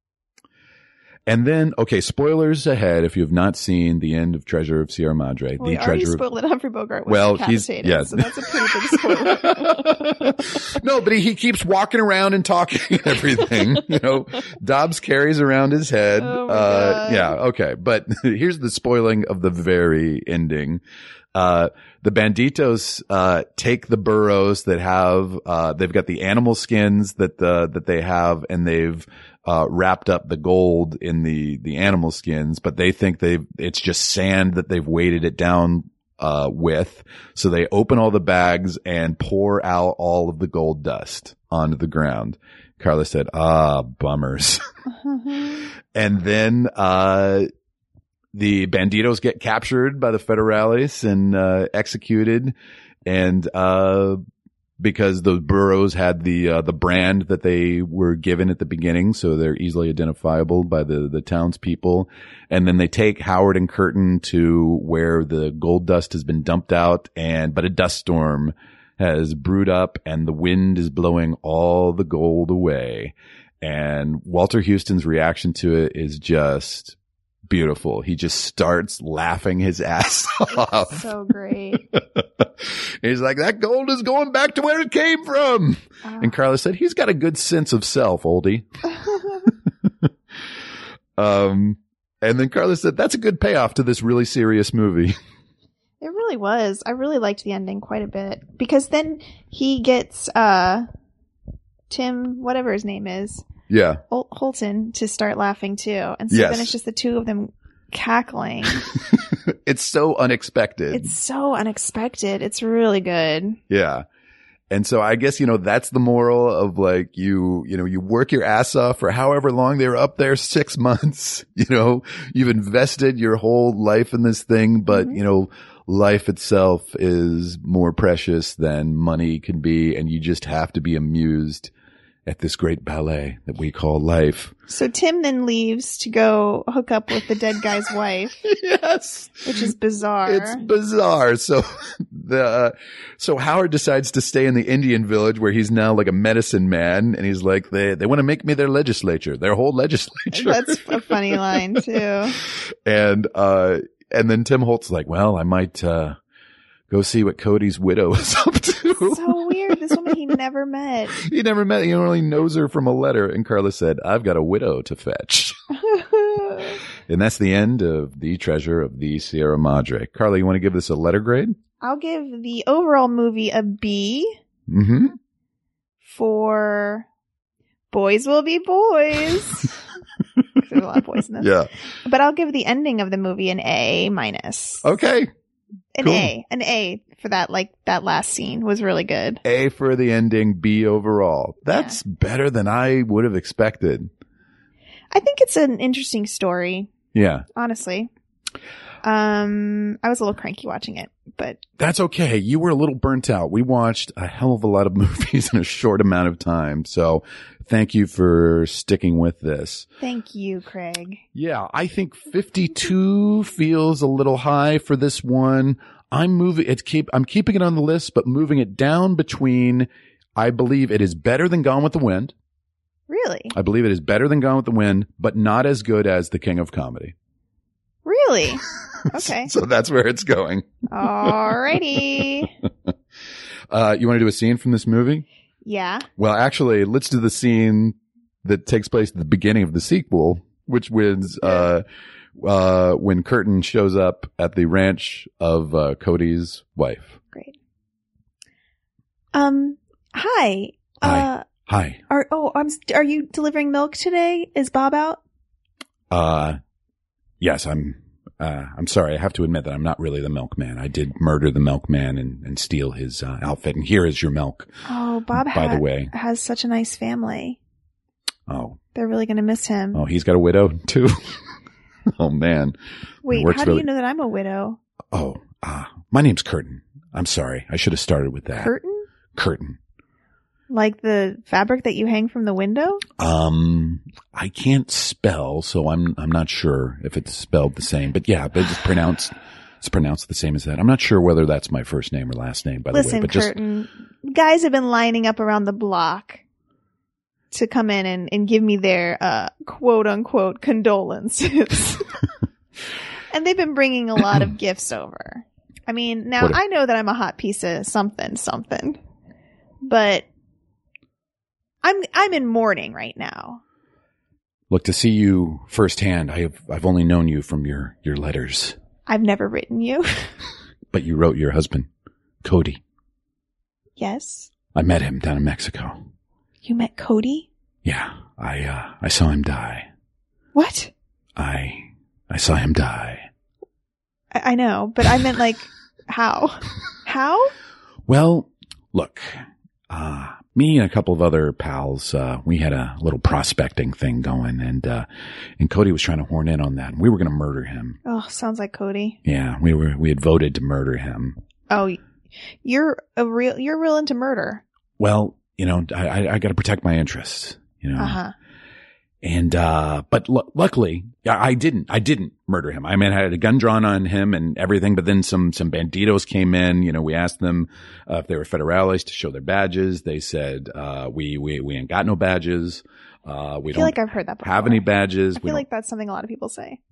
and then, okay, spoilers ahead if you have not seen the end of Treasure of Sierra Madre, Well, we the already Treasure of spoiled that Humphrey Bogart was Well, well, he's- decapitated, yes. so that's a pretty big spoiler. no, but he, he keeps walking around and talking and everything. you know, Dobbs carries around his head. Oh my uh, God. yeah, okay. But here's the spoiling of the very ending. Uh, the banditos, uh, take the burros that have, uh, they've got the animal skins that, uh, that they have and they've, uh, wrapped up the gold in the, the animal skins, but they think they, it's just sand that they've weighted it down uh, with. So they open all the bags and pour out all of the gold dust onto the ground. Carla said, ah, bummers. and then, uh, the banditos get captured by the federales and, uh, executed. And, uh, because the burros had the uh, the brand that they were given at the beginning, so they're easily identifiable by the the townspeople. And then they take Howard and Curtin to where the gold dust has been dumped out, and but a dust storm has brewed up, and the wind is blowing all the gold away. And Walter Houston's reaction to it is just beautiful. He just starts laughing his ass off. so great. He's like, that gold is going back to where it came from. And Carla said, he's got a good sense of self, oldie. Ah. Um, and then Carla said, that's a good payoff to this really serious movie. It really was. I really liked the ending quite a bit because then he gets uh Tim, whatever his name is, yeah. Hol- Holton, to start laughing too, and so Yes. then it's just the two of them cackling. It's so unexpected. it's so unexpected. It's really good. Yeah. And so I guess, you know, that's the moral of like you, you know, you work your ass off for however long they were up there, six months, you know, you've invested your whole life in this thing, but Mhm. you know, life itself is more precious than money can be. And you just have to be amused at this great ballet that we call life. So Tim then leaves to go hook up with the dead guy's wife, yes. which is bizarre. It's bizarre. So the uh, so Howard decides to stay in the Indian village where he's now like a medicine man, and he's like they they want to make me their legislature, their whole legislature, That's a funny line too. and uh and then Tim Holt's like, well, I might uh go see what Cody's widow is up to. So weird. This woman he never met. he never met, he only knows her from a letter, and Carla said, I've got a widow to fetch. And that's the end of The Treasure of the Sierra Madre. Carla, you want to give this a letter grade? I'll give the overall movie a B Mm-hmm. for boys will be boys. 'Cause There's a lot of boys in this. Yeah. But I'll give the ending of the movie an A minus. Okay. an Oh, cool. A, an A for that. Like that last scene was really good. A for the ending, B overall. That's better than I would have expected. I think it's an interesting story, Yeah. honestly. Um, I was a little cranky watching it, but That's okay. You were a little burnt out. We watched a hell of a lot of movies in a short amount of time. So thank you for sticking with this. thank you, Craig. Yeah, I think 52 feels a little high for this one. I'm moving it's keep I'm keeping it on the list but moving it down between I believe it is better than Gone with the Wind. Really, I believe it is better than Gone with the Wind, but not as good as The King of Comedy. really. Okay, So that's where it's going. alrighty. Uh you want to do a scene from this movie? Yeah. Well, actually, let's do the scene that takes place at the beginning of the sequel, which wins, uh, uh, when Curtin shows up at the ranch of, uh, Cody's wife. Great. Um. Hi. Hi. Uh. Hi. Are oh I'm s- are you delivering milk today? Is Bob out? Uh, yes, I'm, uh, I'm sorry. I have to admit that I'm not really the milkman. I did murder the milkman and, and steal his, uh, outfit. And here is your milk, Oh, Bob. by ha- the way. has such a nice family. Oh, They're really gonna miss him. oh, he's got a widow too. oh man. Wait, works how do really- you know that I'm a widow? Oh, ah, my name's Curtin. I'm sorry. I should have started with that. Curtain. Curtin. Like the fabric that you hang from the window? Um, I can't spell, so I'm I'm not sure if it's spelled the same. But yeah, but it's pronounced it's pronounced the same as that. I'm not sure whether that's my first name or last name. By Listen, the way, but Curtin, guys have been lining up around the block to come in and, and give me their uh, quote unquote condolences. and they've been bringing a lot of gifts over. I mean, now What a- I know that I'm a hot piece of something, something, but I'm I'm in mourning right now. look to see you firsthand. I have I've only known you from your your letters, I've never written you. but you wrote your husband, Cody. yes, I met him down in Mexico. you met Cody. Yeah, I uh, I saw him die. What? I I saw him die. I, I know, but I meant like how? How? Well, look, uh, me and a couple of other pals, uh, we had a little prospecting thing going and, uh, and Cody was trying to horn in on that and we were going to murder him. Oh, sounds like Cody. Yeah, we were, we had voted to murder him. Oh, you're a real you're real into murder. Well, you know, I, I, I got to protect my interests, you know, Uh huh. and, uh, but lu luckily I, I didn't, I didn't murder him. I mean, I had a gun drawn on him and everything, but then some, some banditos came in, you know, we asked them uh, if they were federales to show their badges. They said, uh, we, we, we ain't got no badges. Uh, we I feel don't like I've heard that before. have any badges. I We feel don't, like that's something a lot of people say.